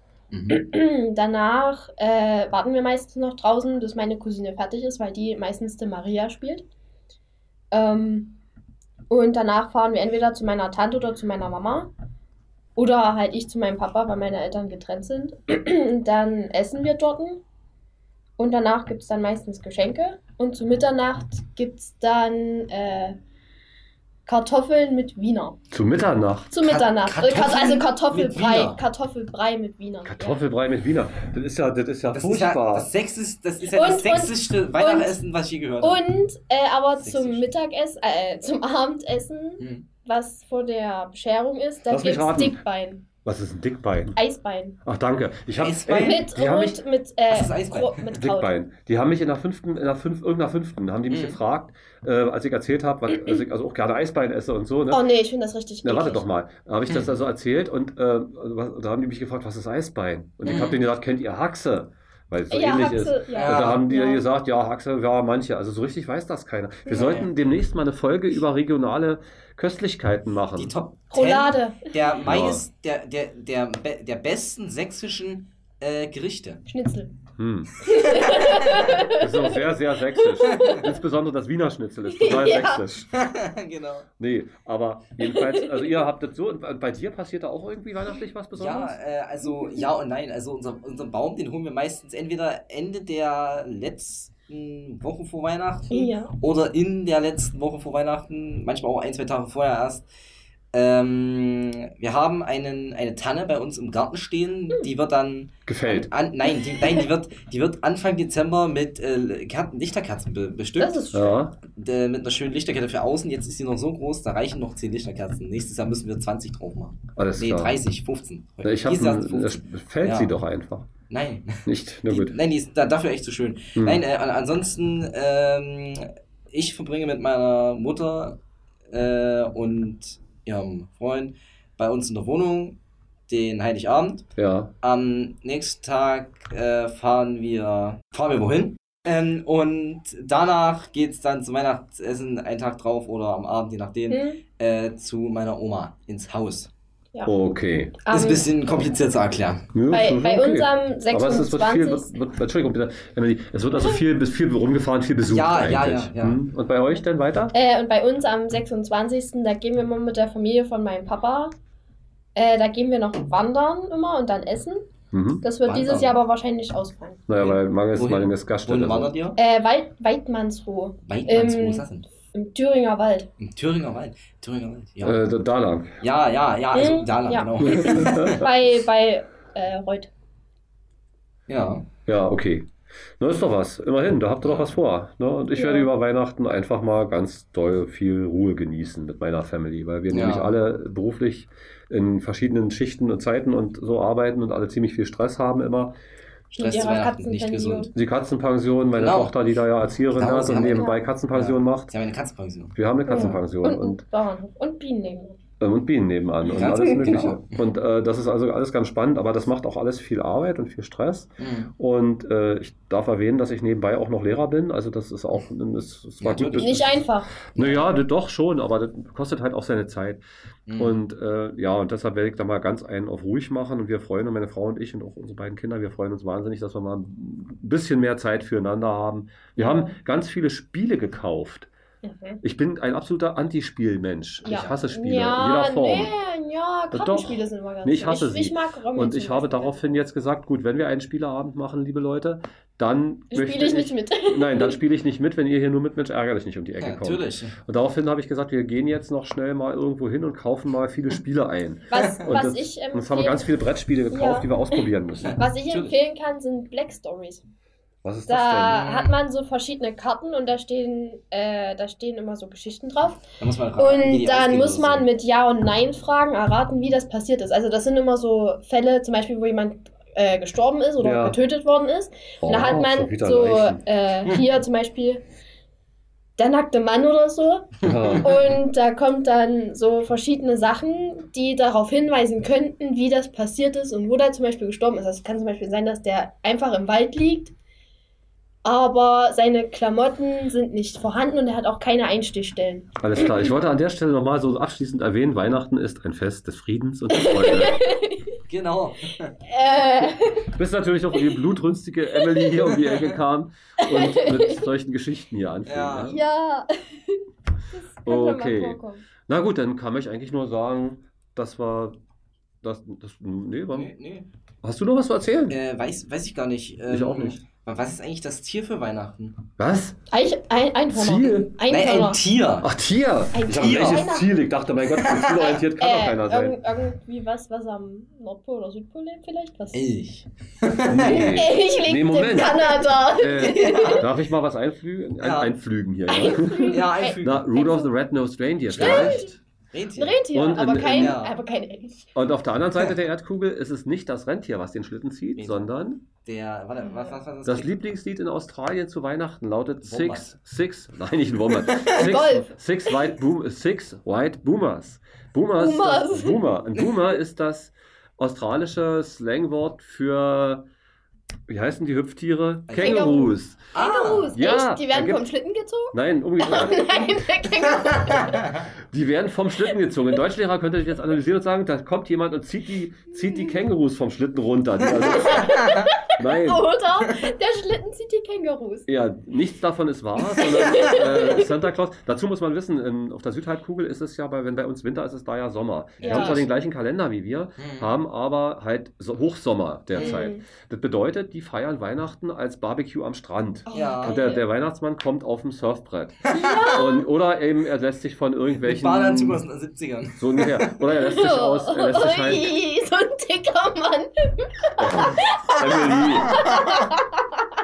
Mhm. Danach äh, warten wir meistens noch draußen, bis meine Cousine fertig ist, weil die meistens die Maria spielt. Ähm, und danach fahren wir entweder zu meiner Tante oder zu meiner Mama. Oder halt ich zu meinem Papa, weil meine Eltern getrennt sind. dann essen wir dort. Und danach gibt es dann meistens Geschenke. Und zu Mitternacht gibt es dann äh, Kartoffeln mit Wiener. Zu Mitternacht. Zu Mitternacht. Äh, Kart- Kartoffeln also mit Kartoffelbrei. Wiener. Kartoffelbrei mit Wiener. Kartoffelbrei mit Wiener. Das ist ja, das ist ja Das ist ja furchtbar. das, sexist, das, ist ja Und- das sexistischste Weihnachtsessen, was ich je gehört habe. Und äh, aber Sexistisch. zum Mittagessen, äh, zum Abendessen, Mhm. was vor der Bescherung ist, da Lass mich gibt es raten. Dickbein, Was ist ein Dickbein? Eisbein. Ach, danke. Ich hab, Eisbein? ey, Mit die haben mich, Rot, mit, äh, Was ist Eisbein? Gro- mit Kraut. Dickbein. Die haben mich in der fünften, in der fünf, irgendeiner fünften, haben die mich Mhm. gefragt, äh, als ich erzählt habe, was- also ich also auch gerne Eisbein esse und so. Ne? Oh nee, ich finde das richtig Na, warte eklig. doch mal. Da habe ich das also erzählt und äh, was- da haben die mich gefragt, was ist Eisbein? Und ich habe Mhm. denen gesagt, kennt ihr Haxe? Weil es so Ja, ähnlich ist. Haxe, ja. Und da haben die ja. gesagt, ja, Haxe, ja, manche. Also so richtig weiß das keiner. Wir Nee. sollten demnächst mal eine Folge über regionale Köstlichkeiten machen. Die Top 10 Roulade, der, meist, Ja. der, der, der, be- der besten sächsischen äh, Gerichte. Schnitzel. Hm. Das ist auch sehr, sehr sächsisch. Insbesondere das Wiener Schnitzel ist total Ja. sächsisch. genau. Nee, aber jedenfalls, also ihr habt das so und bei dir passiert da auch irgendwie weihnachtlich was Ja, Besonderes? äh, also ja und nein. Also unser, unseren Baum, den holen wir meistens entweder Ende der letzten Woche vor Weihnachten Ja. oder in der letzten Woche vor Weihnachten, manchmal auch ein, zwei Tage vorher erst. Ähm, wir haben einen, eine Tanne bei uns im Garten stehen, Hm. die wird dann Gefällt. An, nein, die, nein die, wird, die wird Anfang Dezember mit äh, Kerzen, Lichterkerzen be, bestückt. Das ist schön. Ja. äh, mit einer schönen Lichterkette für außen. Jetzt ist sie noch so groß, da reichen noch 10 Lichterkerzen. Nächstes Jahr müssen wir 20 drauf machen. Alles Nee, klar. 30, 15. Na, Ich Dieses Jahr sind habe 15. fällt sie Ja. doch einfach. Nein, Nicht, na die, gut. nein die ist da, dafür echt zu schön. Hm. Nein, äh, an- ansonsten, ähm, ich verbringe mit meiner Mutter äh, und ihrem Freund bei uns in der Wohnung den Heiligabend. Ja. Am nächsten Tag äh, fahren wir fahren wir wohin? Ähm, und danach geht's dann zum Weihnachtsessen einen Tag drauf oder am Abend, je nachdem, Hm? äh, zu meiner Oma ins Haus. Okay. Ist ein Ähm, bisschen kompliziert zu erklären. Ja, bei, ist schon bei ne? okay. unserem Aber es 26. ist, wird viel, ne? wird, wird, Entschuldigung, bitte, Emily, es wird also viel, bis viel rumgefahren, viel besucht Ja, ja, eigentlich. ja, ja. Hm? Und bei euch dann weiter? Äh, und bei uns am 26. da gehen wir immer mit der Familie von meinem Papa. Äh, da gehen wir noch wandern immer und dann essen. Mhm. Das wird dieses Wandern? Jahr aber wahrscheinlich ausfallen. Naja, weil Mangels, Wohin? Mangels Gaststätte. also. Wohin wandert ihr? Äh, Wald, Weidmannsruhe Weidmanns, ähm, wo ist das denn? im Thüringer Wald. Im Thüringer Wald. Thüringer Wald, ja. Äh, da, da lang. ja, ja, ja, also Hm, da lang, ja. genau. bei bei äh, Reuth. Ja. Ja, okay. Na, ist doch was. Immerhin, da habt ihr doch was vor. Ne? Und ich Ja. werde über Weihnachten einfach mal ganz doll viel Ruhe genießen mit meiner Family, weil wir Ja. nämlich alle beruflich in verschiedenen Schichten und Zeiten und so arbeiten und alle ziemlich viel Stress haben immer. Stress ihrer zu Weihnachten, nicht Katzenpension. gesund. Die Katzenpension, meine Genau. Tochter, die da ja Erzieherin Genau, hat sie und haben- nebenbei Ja. Katzenpension macht. Sie haben eine Katzenpension. Wir haben eine Katzenpension Ja. Und, und, und Bauernhof und Bienen nehmen. äh, und Bienen nebenan und Ganz alles genau. Mögliche. Und äh, das ist also alles ganz spannend, aber das macht auch alles viel Arbeit und viel Stress. Hm. Und äh, ich darf erwähnen, dass ich nebenbei auch noch Lehrer bin. Also das ist auch, das, das war gut. Natürlich. Nicht einfach. Naja, das doch schon, aber das kostet halt auch seine Zeit. Mhm. Hm. Und äh, ja, und deshalb werde ich da mal ganz einen auf ruhig machen. Und wir freuen uns, meine Frau und ich und auch unsere beiden Kinder, wir freuen uns wahnsinnig, dass wir mal ein bisschen mehr Zeit füreinander haben. Wir Ja. haben ganz viele Spiele gekauft. Mhm. Ich bin ein absoluter Antispielmensch. Ja. Ich hasse Spiele in ja, jeder Form. Nee, ja, Doch. Kartenspiele sind immer ganz Nee, ich schön. hasse sie. Ich mag Rommel Und ich zum habe Beispiel. daraufhin jetzt gesagt, gut, wenn wir einen Spieleabend machen, liebe Leute, dann möchte Spiele ich nicht mit. Nein, dann spiele ich nicht mit, wenn ihr hier nur mit Mensch ärgerlich nicht um die Ecke Ja, kommt. natürlich. Und daraufhin habe ich gesagt, wir gehen jetzt noch schnell mal irgendwo hin und kaufen mal viele Spiele ein. Was, Und was das- Und ich jetzt haben wir empfehlen, ganz viele Brettspiele gekauft, Ja. die wir ausprobieren müssen. was ich Natürlich. empfehlen kann, sind Black Stories. Was ist das Da hat man so verschiedene Karten und da stehen, äh, da stehen immer so Geschichten drauf. Da muss man raten, wie die Und dann ausgehen muss oder so. man mit Ja und Nein fragen erraten, wie das passiert ist. Also das sind immer so Fälle, zum Beispiel, wo jemand äh, gestorben ist oder Ja. getötet worden ist. denn? Und da hat Oh, man schon wieder so Leichen. äh, hier zum Beispiel der nackte Mann oder so. Ja. Und da kommt dann so verschiedene Sachen, die darauf hinweisen könnten, wie das passiert ist und wo der zum Beispiel gestorben ist. Das kann zum Beispiel sein, dass der einfach im Wald liegt, aber seine Klamotten sind nicht vorhanden und er hat auch keine Einstichstellen. Alles klar, ich wollte an der Stelle nochmal so abschließend erwähnen, Weihnachten ist ein Fest des Friedens und der Freude. Genau. Äh, Bis natürlich auch die blutrünstige Emily hier um die Ecke kam und mit solchen Geschichten hier anfing. Ja. ne? ja. Das kann okay. Okay. mal vorkommen. Na gut, dann kann ich eigentlich nur sagen, das war. Das, das, nee, war, Nee, nee. Hast du noch was zu erzählen? Äh, weiß, weiß ich gar nicht. ähm, Ich auch nicht. Was ist eigentlich das Tier für Weihnachten? Was? Eigentlich ein, ein Hörner. Ziel? Ein Nein, Hörner. ein Tier. Ach, Tier! Ein ich habe Tier. welches Ziel? Ich dachte, mein Gott, so zielorientiert kann doch Äh, keiner sein. irgend- irgendwie was, was am Nordpol oder Südpol lebt vielleicht? Was? Elch. Oh, Nee. Ich lebe Nee, in Moment. Kanada. Äh, darf ich mal was einflügen? Ein, Ja. Einflügen hier. Ja. Ja, Na, einfügen. Rudolph the Red-Nosed Reindeer Stimmt. vielleicht. Ein Rentier. Rentier, Und aber, in- kein, ja. aber kein Elch. Und auf der anderen Seite der Erdkugel ist es nicht das Rentier, was den Schlitten zieht, Nee. sondern Der, warte, was, was war das? das Lieblingslied in Australien zu Weihnachten lautet Wombat. Six, Six, nein, nicht ein Wombat, Golf. Six, six, white boom, six White Boomers. Boomers, Boomers. Das, Boomer. Ein Boomer ist das australische Slangwort für, wie heißen die Hüpftiere? Känguru. Kängurus. Ah, Kangaroos, ja, Oh, echt? Die da werden gibt- vom Schlitten gezogen? Nein, umgekehrt. Nein, der Känguru. Die werden vom Schlitten gezogen. Ein Deutschlehrer könnte dich jetzt analysieren und sagen, da kommt jemand und zieht die, zieht die Kängurus vom Schlitten runter. Die Also, nein. Oh Oder der Schlitten zieht die Kängurus. Ja, nichts davon ist wahr, sondern äh, Santa Claus. Dazu muss man wissen, in, auf der Südhalbkugel ist es ja, bei, wenn bei uns Winter ist, ist da ja Sommer. Wir Ja. haben zwar den gleichen Kalender wie wir, Hm. haben aber halt so Hochsommer derzeit. Mhm. Das bedeutet, die feiern Weihnachten als Barbecue am Strand. Oh, Ja. geil. Und der, der Weihnachtsmann kommt auf dem Surfbrett. Und, oder eben er lässt sich von Mit irgendwelchen. Badeanzug aus den 70ern. So ungefähr. Oder er lässt sich aus, er lässt sich halt. Oh. Ui, so ein dicker Mann. Emily.